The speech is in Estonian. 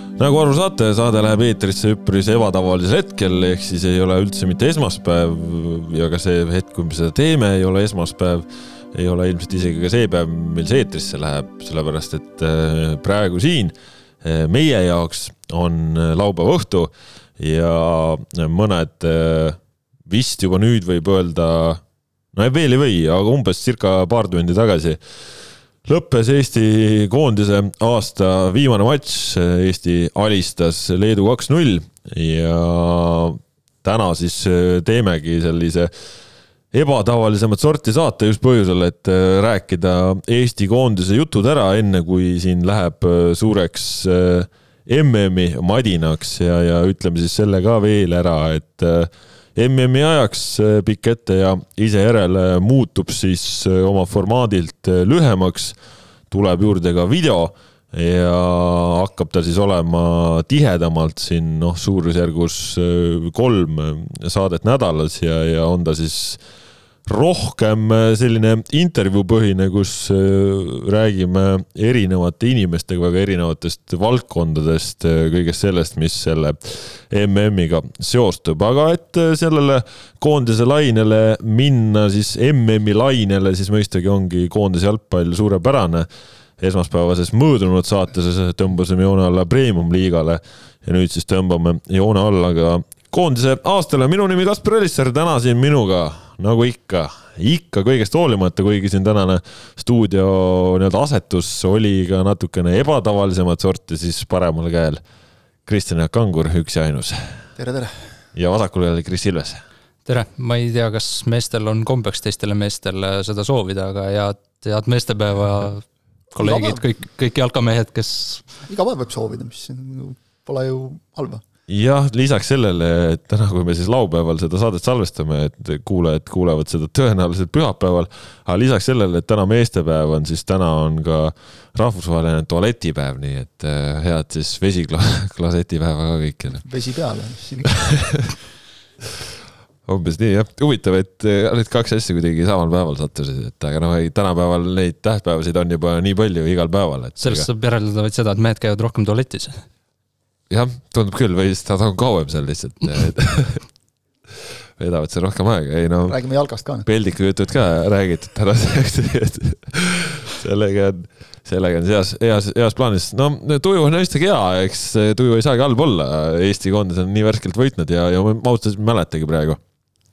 Nagu aru saate, saade läheb eetrisse üpris ebatavalisel hetkel, ehk siis ei ole üldse mitte esmaspäev ja ka see hetk, kui me seda teeme, ei ole esmaspäev. ei ole ilmselt isegi ka see päev, mil see eetrisse läheb, sellepärast et äh, praegu siin äh, meie jaoks on äh, laupäeva õhtu ja mõned vist juba nüüd võib öelda, no veel ei või, aga umbes circa paar tundi tagasi lõppes Eesti koondise aasta viimane matš, Eesti alistas Leedu kaks-null ja täna siis teemegi sellise ebatavalisemat sorti saate just põhjusel, et rääkida Eesti koondise jutud ära, enne kui siin läheb suureks MM-i madinaks ja, ja ütleme siis selle ka veel ära, et MM-i ajaks äh, pikk ette ja ise järele muutub siis äh, oma formaadilt äh, lühemaks, tuleb juurde ka video ja hakkab ta siis olema tihedamalt siin noh, suurusjärgus kolm saadet nädalas ja, ja on ta siis rohkem äh, selline intervjuupõhine, kus äh, räägime erinevate inimestega väga erinevatest valdkondadest, äh, kõigest sellest, mis selle MM-iga seostub, aga et sellele koondise lainele minna, siis MM-i lainele, siis mõistagi ongi koondise jalgpall suurepärane esmaspäevases möödunud saates tõmbasime joone alla premium-liigale ja nüüd siis tõmbame joone alla ka koondise aastale. minu nimi Kaspar Elisser, täna siin minuga nagu ikka, ikka kõigest hoolimata, kuigi siin tänane stuudio nii-öelda asetus oli ka natukene ebatavalisemat sorti, siis paremal käel Kristjan Jaak Kangur, üks ja ainus. tere, tere! ja vasakul käel Kris Ilves. tere, ma ei tea, kas meestel on kombeks teistele meestele seda soovida, aga head, head meestepäeva kolleegid, kõik, kõik jalkamehed, kes. iga päev võib soovida, mis pole ju halba jah, lisaks sellele, et täna, kui me siis laupäeval seda saadet salvestame, et kuulajad kuulevad seda tõenäoliselt pühapäeval, aga lisaks sellele, et täna meestepäev on, siis täna on ka rahvusvaheline tualetipäev, nii et äh, head siis vesiklaasetipäeva ka kõikidele. vesi peale umbes nii jah, huvitav, et äh, need kaks asja kuidagi samal päeval sattusid, et aga noh, tänapäeval neid tähtpäevasid on juba nii palju igal päeval, et. sellest saab järeldada vaid seda, et mehed käivad rohkem tualetis jah, tundub küll või siis nad on kauem seal lihtsalt veedavad seal rohkem aega, ei no. räägime jalgast ka. peldiku jutud ka räägitud tänaseks sellega on, sellega on heas, heas, heas plaanis. no tuju on mõistagi hea, eks tuju ei saagi halb olla. Eesti koondis on nii värskelt võitnud ja, ja ma ausalt öeldes ei mäletagi praegu